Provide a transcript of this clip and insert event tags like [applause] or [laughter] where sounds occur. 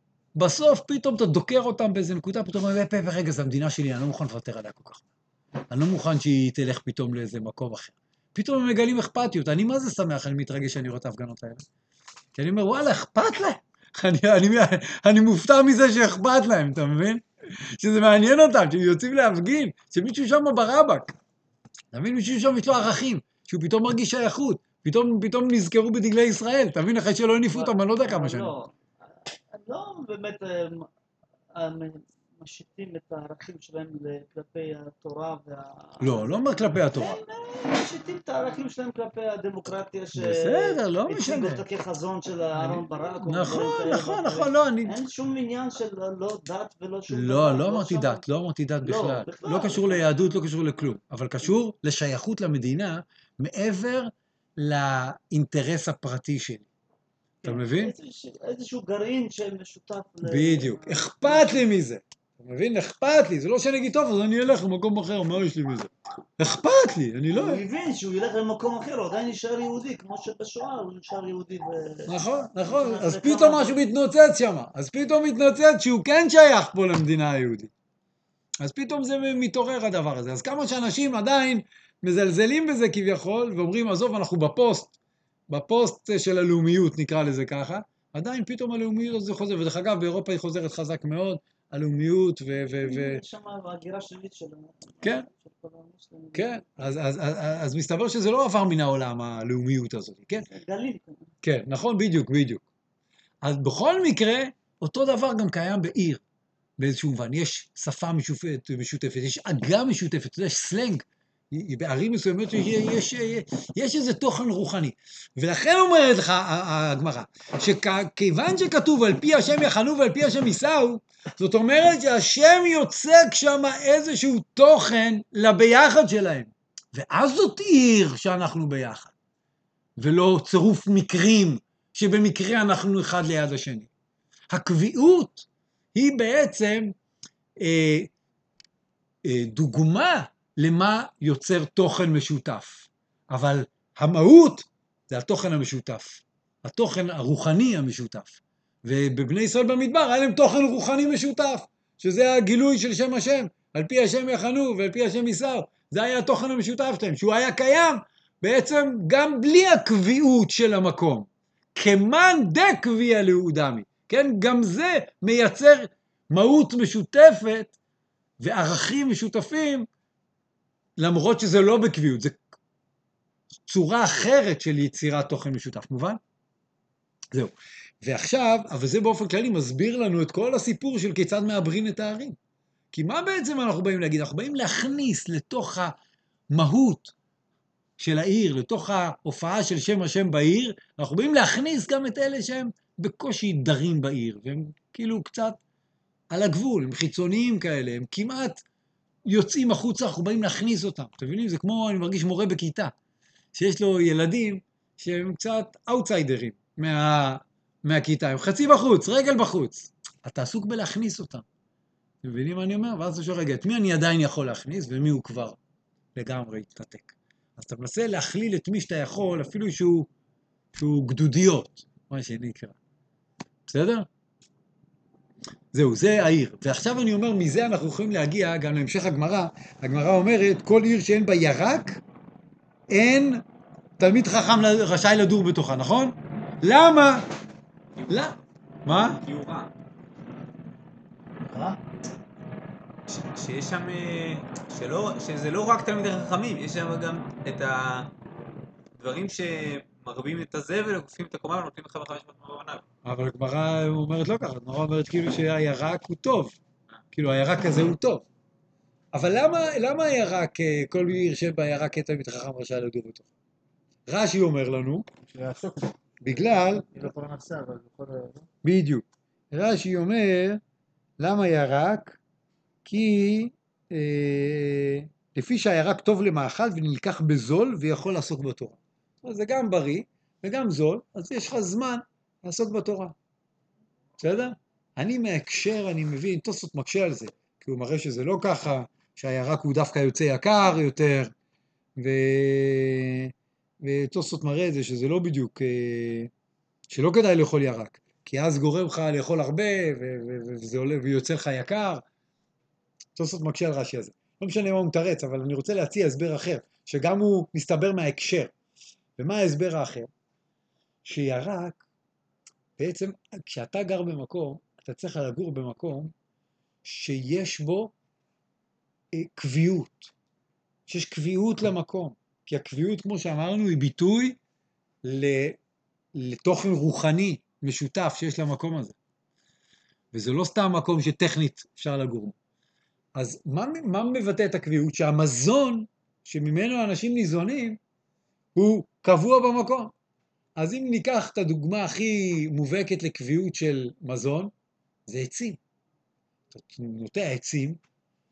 בסוף פתאום אתה דוקר אותם באיזה נקודה, פתאום אומר, "פה, פה, רגע, זו המדינה שלי, אני לא מוכן לוותר עליה כל כך. אני לא מוכן שהיא תלך פתאום לאיזה מקום אחר. פתאום הם מגלים אכפתיות. אני מה זה שמח, אני מתרגש שאני רואה את ההפגנות האלה. כי אני אומר, וואלה, אכפת להם. [laughs] אני, אני, אני מופתע מזה שאכפת להם, אתה מבין? שזה מעניין אותם, שהם יוצאים להפגין, שמישהו שם ברבק. אתה מבין? מישהו שם יש לו ערכים, שהוא פתאום מרגיש שייכות, פתאום, פתאום נזכרו בדגלי ישראל, אתה מבין? אחרי שלא הניפו אותם, אני לא יודע כמה שנים. לא, לא באמת אה, משיתים את הערכים שלהם כלפי התורה וה... לא, לא אומר כלפי התורה. הם משיתים את הערכים שלהם כלפי הדמוקרטיה ש... בסדר, לא הציגו משנה. אותה כחזון של אהרן ברק. נכון, נכון. נכון, לא, אני- אין שום עניין של לא דת ולא שום דבר. לא, לא אמרתי שם- דת, לא אמרתי דת לא, בכלל. לא קשור ליהדות, לא קשור לכלום. אבל קשור לשייכות למדינה מעבר לאינטרס הפרטי שלי. אתה מבין? איזשהו- איזשהו גרעין שמשותף ל... בדיוק. אכפת לי מזה. אתה מבין? אכפת לי, זה לא שאני אגיד, טוב, אז אני אלך למקום אחר, מה יש לי מזה? אכפת לי, אני לא... הוא הבין שהוא ילך למקום אחר, הוא עדיין נשאר יהודי, כמו שבשואה הוא נשאר יהודי. ו- נכון, נכון, אז פתאום משהו מתנוצץ שם, אז פתאום מתנוצץ שהוא כן שייך פה למדינה היהודית. אז פתאום זה מתעורר הדבר הזה. אז כמה שאנשים עדיין מזלזלים בזה כביכול, ואומרים, עזוב, אנחנו בפוסט, בפוסט של הלאומיות נקרא לזה ככה, עדיין פתאום הלאומיות הזה חוזר, ודרך אגב באירופה היא חוזרת חזק מאוד, הלאומיות ו... ו, ו יש שם הגירה שלילית של... כן. כן, אז, אז, אז, אז מסתבר שזה לא עבר מן העולם, הלאומיות הזאת, כן? גלים. כן, נכון, בדיוק, בדיוק. אז בכל מקרה, אותו דבר גם קיים בעיר, באיזשהו מובן. יש שפה משותפת, משותפת יש עגה משותפת, אתה יודע, יש סלנג. בערים מסוימות יש, יש, יש, איזה תוכן רוחני. ולכן אומרת לך הגמרא, שכיוון שכתוב על פי השם יחנו ועל פי השם יישאו, זאת אומרת שהשם יוצק שם איזשהו תוכן לביחד שלהם. ואז זאת עיר שאנחנו ביחד, ולא צירוף מקרים שבמקרה אנחנו אחד ליד השני. הקביעות היא בעצם אה, אה, דוגמה למה יוצר תוכן משותף, אבל המהות זה התוכן המשותף, התוכן הרוחני המשותף. ובבני ישראל במדבר היה להם תוכן רוחני משותף, שזה הגילוי של שם השם, על פי השם יחנו ועל פי השם יישאו. זה היה התוכן המשותף שלהם, שהוא היה קיים בעצם גם בלי הקביעות של המקום. כמאן דקביע לאודמי, כן? גם זה מייצר מהות משותפת וערכים משותפים, למרות שזה לא בקביעות, זה צורה אחרת של יצירת תוכן משותף, מובן? זהו. ועכשיו, אבל זה באופן כללי מסביר לנו את כל הסיפור של כיצד מעברין את הערים. כי מה בעצם אנחנו באים להגיד? אנחנו באים להכניס לתוך המהות של העיר, לתוך ההופעה של שם השם בעיר, אנחנו באים להכניס גם את אלה שהם בקושי דרים בעיר, והם כאילו קצת על הגבול, הם חיצוניים כאלה, הם כמעט יוצאים החוצה, אנחנו באים להכניס אותם. אתם מבינים? זה כמו, אני מרגיש מורה בכיתה, שיש לו ילדים שהם קצת אאוטסיידרים מה, מהכיתה, הם חצי בחוץ, רגל בחוץ. אתה עסוק בלהכניס אותם. אתם מבינים מה אני אומר? ואז אתה שואל, רגע, את מי אני עדיין יכול להכניס ומי הוא כבר לגמרי התנתק? אז אתה מנסה להכליל את מי שאתה יכול, אפילו שהוא, שהוא גדודיות, מה שנקרא. בסדר? זהו, זה העיר. ועכשיו אני אומר, מזה אנחנו יכולים להגיע גם להמשך הגמרא. הגמרא אומרת, כל עיר שאין בה ירק, אין תלמיד חכם רשאי לדור בתוכה, נכון? למה? למה? מה? כי הוא רע. שיש שם, אה, שלא, שזה לא רק תלמידי חכמים, יש שם גם את הדברים שמרבים את הזבל, עוקפים את הקומה ונותנים לך בחמש מאות מעונב. אבל הגמרא אומרת לא ככה, הגמרא אומרת כאילו שהירק הוא טוב. כאילו הירק הזה הוא טוב. אבל למה, למה הירק, אה, כל עיר שבה ירק אין תלמיד חכם רשאי לדור בתוכה? רש"י אומר לנו. בגלל, לא. בדיוק. רש"י אומר, למה ירק? כי אה, לפי שהירק טוב למאכל ונלקח בזול ויכול לעסוק בתורה. זה גם בריא וגם זול, אז יש לך זמן לעסוק בתורה. בסדר? אני מההקשר, אני מבין, תוספות מקשה על זה, כי הוא מראה שזה לא ככה, שהירק הוא דווקא יוצא יקר יותר, ו... ותוספות מראה את זה שזה לא בדיוק, אה, שלא כדאי לאכול ירק, כי אז גורם לך לאכול הרבה, ו- וזה עולה, ויוצא לך יקר. תוספות מקשה על רש"י הזה. לא משנה מה הוא מתרץ, אבל אני רוצה להציע הסבר אחר, שגם הוא מסתבר מההקשר. ומה ההסבר האחר? שירק, בעצם כשאתה גר במקום, אתה צריך לגור במקום שיש בו אה, קביעות, שיש קביעות למקום. כי הקביעות, כמו שאמרנו, היא ביטוי ל- לתוכן רוחני משותף שיש למקום הזה. וזה לא סתם מקום שטכנית אפשר לגור בו. אז מה, מה מבטא את הקביעות? שהמזון שממנו אנשים ניזונים הוא קבוע במקום. אז אם ניקח את הדוגמה הכי מובהקת לקביעות של מזון, זה עצים. אתה נוטע עצים,